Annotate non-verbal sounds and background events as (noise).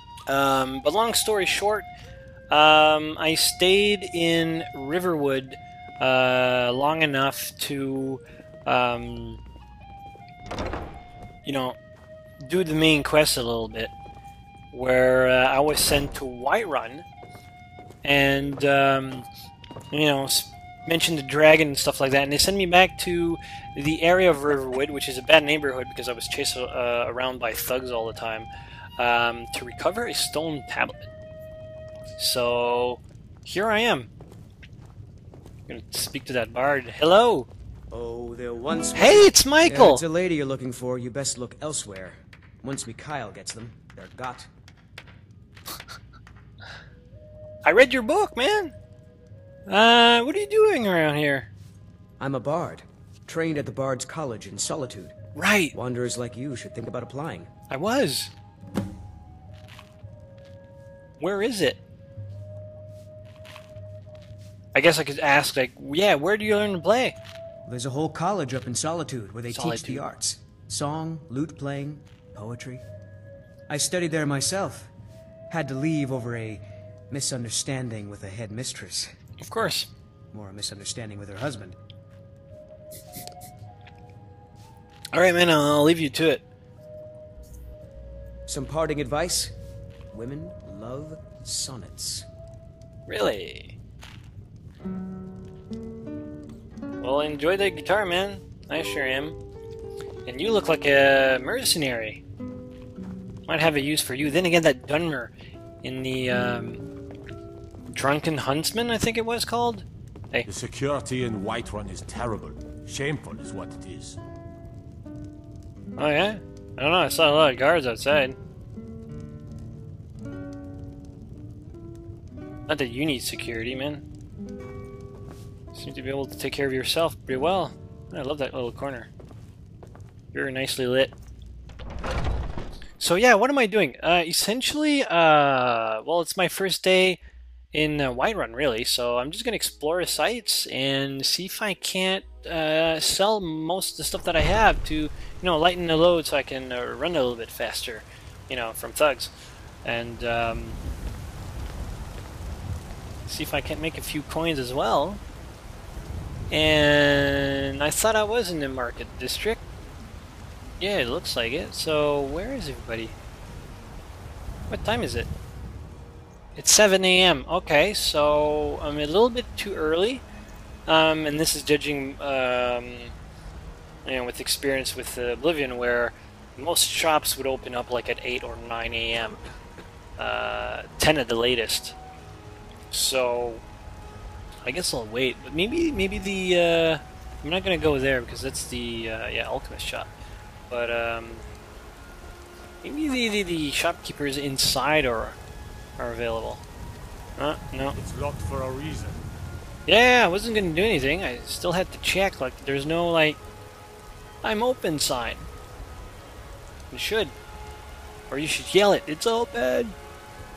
Um, but long story short, um, I stayed in Riverwood uh, long enough to, um, you know, do the main quest a little bit, where uh, I was sent to Whiterun, and, um, you know, mentioned the dragon and stuff like that, and they send me back to the area of Riverwood, which is a bad neighborhood because I was chased uh, around by thugs all the time, um, to recover a stone tablet. So here I am. I'm gonna speak to that bard. Hello. Oh, there once. Hey, it's Michael. Yeah, it's a lady you're looking for. You best look elsewhere. Once Mikael gets them, they're got. (laughs) I read your book, man. Uh, what are you doing around here? I'm a bard, trained at the Bard's College in Solitude. Right. Wanderers like you should think about applying. I was. Where is it? I guess I could ask, like, yeah, where do you learn to play? There's a whole college up in Solitude where they teach the arts song, lute playing, poetry. I studied there myself. Had to leave over a misunderstanding with a headmistress. Of course. More a misunderstanding with her husband. All right, man. I'll leave you to it. Some parting advice? Women love sonnets. Really? Well, enjoy the guitar, man. I sure am. And you look like a mercenary. Might have a use for you. Then again, that Dunmer in the um, Drunken Huntsman, I think it was called. Hey, The security in Whiterun is terrible. Shameful is what it is. oh yeah. I don't know. I saw a lot of guards outside. Not that you need security, man. Seem to be able to take care of yourself pretty well. I love that little corner. Very nicely lit. So yeah, what am I doing? Uh, essentially, uh, well, it's my first day in uh, Whiterun, really. So I'm just gonna explore the sites and see if I can't uh, sell most of the stuff that I have to, you know, lighten the load so I can uh, run a little bit faster, you know, from thugs, and um, see if I can't make a few coins as well. And I thought I was in the market district. Yeah, it looks like it. So where is everybody? What time is it? It's 7 a.m. Okay, so I'm a little bit too early. Um, and this is judging, um, you know, with experience with uh, Oblivion, where most shops would open up like at 8 or 9 a.m. Uh, 10 at the latest. So I guess I'll wait. But maybe, maybe the uh, I'm not gonna go there because that's the uh, yeah alchemist shop. But um, maybe the, the the shopkeepers inside are are available. Uh, no. It's locked for a reason. Yeah, I wasn't gonna do anything. I still had to check. Like, there's no like, I'm open sign. You should, or you should yell it. It's open.